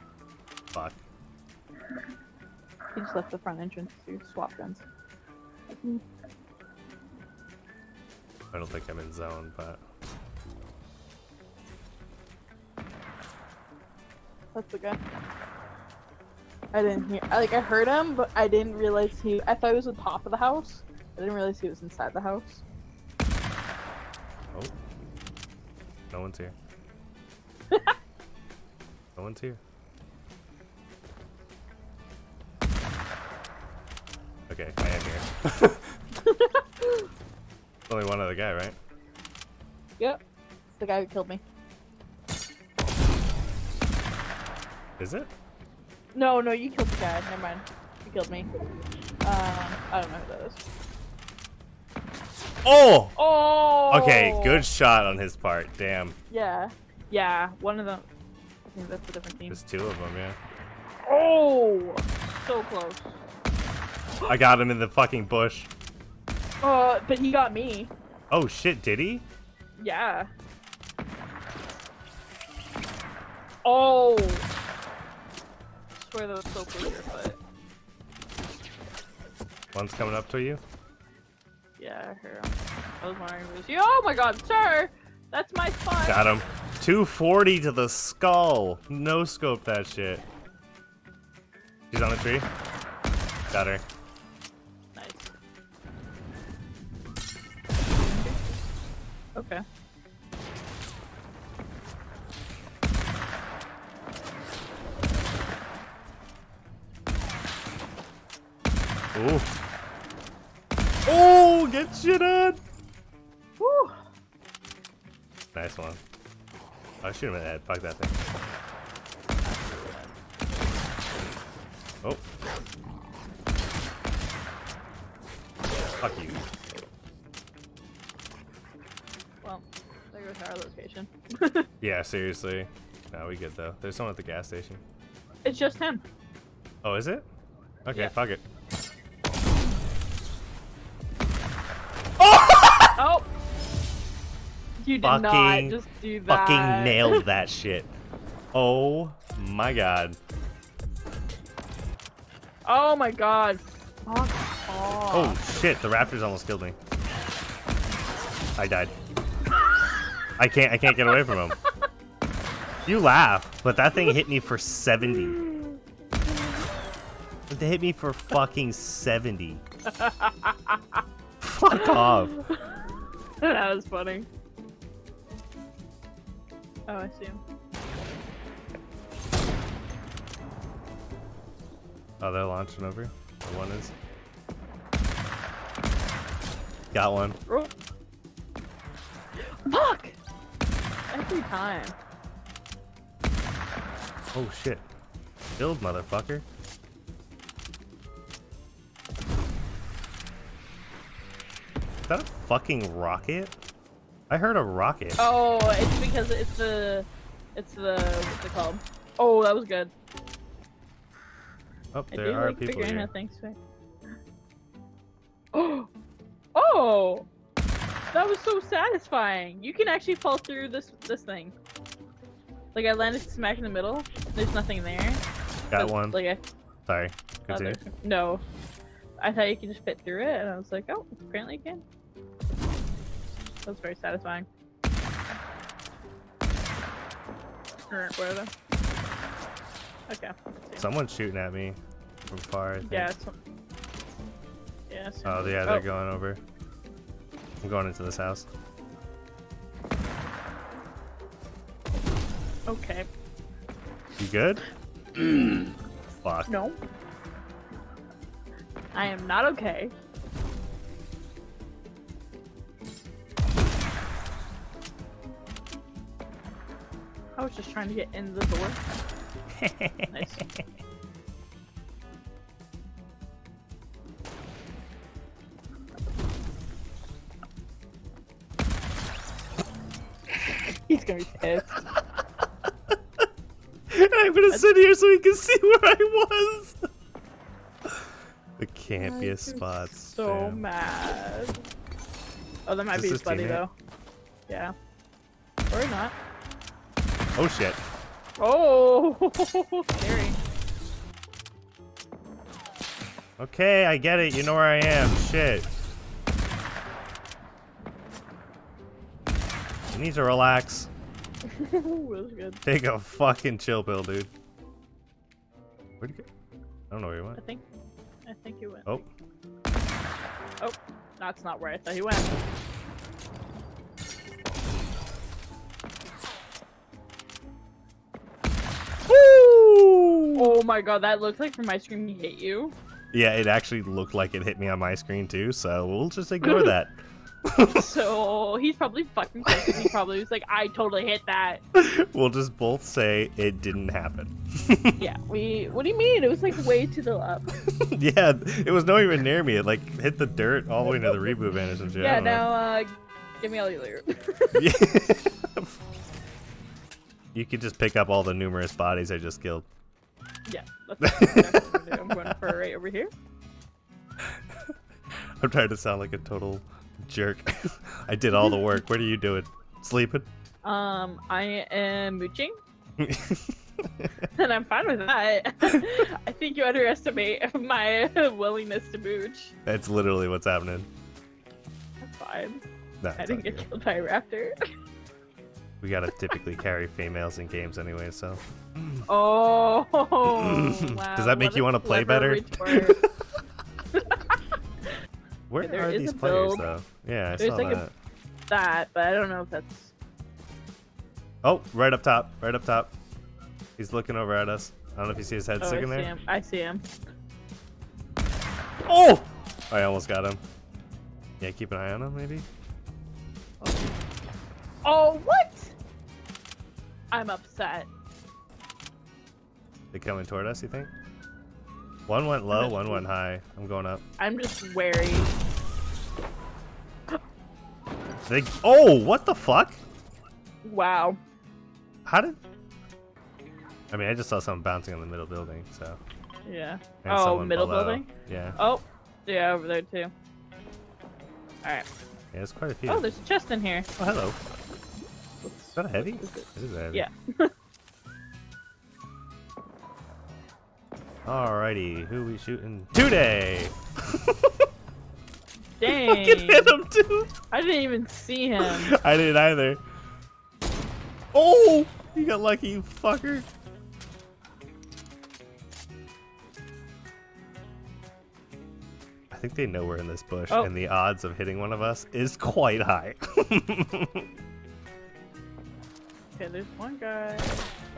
Fuck. He just left the front entrance to swap guns. I don't think I'm in zone, but That's the guy. I didn't hear. Like I heard him, but I didn't realize he. I thought he was on top of the house. I didn't realize he was inside the house. oh, no one's here. no one's here. Okay, I am here. Only one other guy, right? Yep. It's the guy who killed me. Is it? No, no, you killed the guy. Never mind. You killed me. Um, I don't know who that is. Oh! Oh. Okay, good shot on his part. Damn. Yeah. Yeah. One of them. I think that's a different team. There's two of them, yeah. Oh. So close. I got him in the fucking bush. Uh, but he got me. Oh shit, did he? Yeah. Oh. I swear that was so close to your foot. One's coming up to you. Yeah, I. I was wondering if was you. Oh my god, sir! That's my spot! Got him. 240 to the skull. No scope that shit. She's on the tree. Got her. Nice. Okay. Ooh. Get shit on. Woo! Nice one. I shoot him in the head. Fuck that thing. Oh. Fuck you. Well, there goes our location. Yeah, seriously. No, we good though. There's someone at the gas station. it's just him. Oh, is it? Okay, Yeah. fuck it. Oh! You did not Fucking- just do that. Fucking nailed that shit. Oh my god. Oh my god. Fuck off. Oh shit, the raptors almost killed me. I died. I can't I can't get away from him. You laugh, but that thing hit me for 70. It hit me for fucking 70. Fuck off. that was funny. Oh, I see him. Oh, they're launching over. The one is. Got one. Oh. Fuck! Every time. Oh shit. Build, motherfucker. That a fucking rocket? I heard a rocket. Oh, it's because it's the, it's the what's it called? Oh, that was good. Oh, there are like people here. out things. quick. Oh, oh, that was so satisfying. You can actually fall through this this thing. Like I landed smack in the middle. There's nothing there. Got but, one. Like I Sorry. Oh, Continue. no. I thought you could just fit through it, and I was like, oh, apparently you can. That was very satisfying. Or where they? Okay. Someone's shooting at me from far. Yeah. Some... Yeah. some- Oh, yeah, they're oh, going over. I'm going into this house. Okay. You good? Fuck. No. I am not okay. I was just trying to get in the door. Nice. He's gonna be pissed. I'm gonna sit here so he can see where I was. Campiest spots. So damn. mad. Oh, that might Is be his buddy though. Yeah. Or not. Oh shit. Oh, scary. Okay, I get it. You know where I am. Shit. You need to relax. that was good. Take a fucking chill pill, dude. Where'd you go? I don't know where you I went. think, I think he went. Oh, Oh, that's not where I thought he went. Woo! Oh my god, that looks like from my screen he hit you. Yeah, it actually looked like it hit me on my screen too, so we'll just ignore that. so he's probably fucking pissed. He probably was like, I totally hit that. we'll just both say it didn't happen. Yeah, we. What do you mean? It was like way to the left. yeah, it was not even near me. It like hit the dirt all the way to the reboot van or some shit. Yeah, now uh, give me all your loot. Yeah. you could just pick up all the numerous bodies I just killed. yeah, that's what I'm gonna do. I'm going for right over here. I'm trying to sound like a total jerk. I did all the work. What are you doing? Sleeping? Um, I am mooching, and I'm fine with that. I think you underestimate my willingness to mooch. That's literally what's happening. That's fine. No, I didn't get good. killed by a raptor. We gotta typically carry females in games anyway, so. Oh, wow. Does that make you wanna play better? Where there are these players build. though? Yeah, I There's saw like a- that. that, but I don't know if that's. Oh, right up top, right up top. He's looking over at us. I don't know if you see his head Oh, I sticking see there. him. I see him. Oh! oh! I almost got him. Yeah, keep an eye on him, maybe. Oh, what? I'm upset. They coming toward us, you think? One went low, one went high. I'm going up. I'm just wary. They. Oh, what the fuck? Wow. How did? I mean, I just saw something bouncing on the middle building, so. Yeah. And oh, middle below. building? Yeah. Oh, yeah, over there too. Alright. Yeah, there's quite a few. Oh, there's a chest in here. Oh, hello. Is that a heavy? what is it? It is a heavy. Yeah. Alrighty, who we shooting today? Dang. Fucking hit him too. I didn't even see him. I didn't either. Oh, you got lucky, you fucker. I think they know we're in this bush, Oh. and the odds of hitting one of us is quite high. Okay, there's one guy.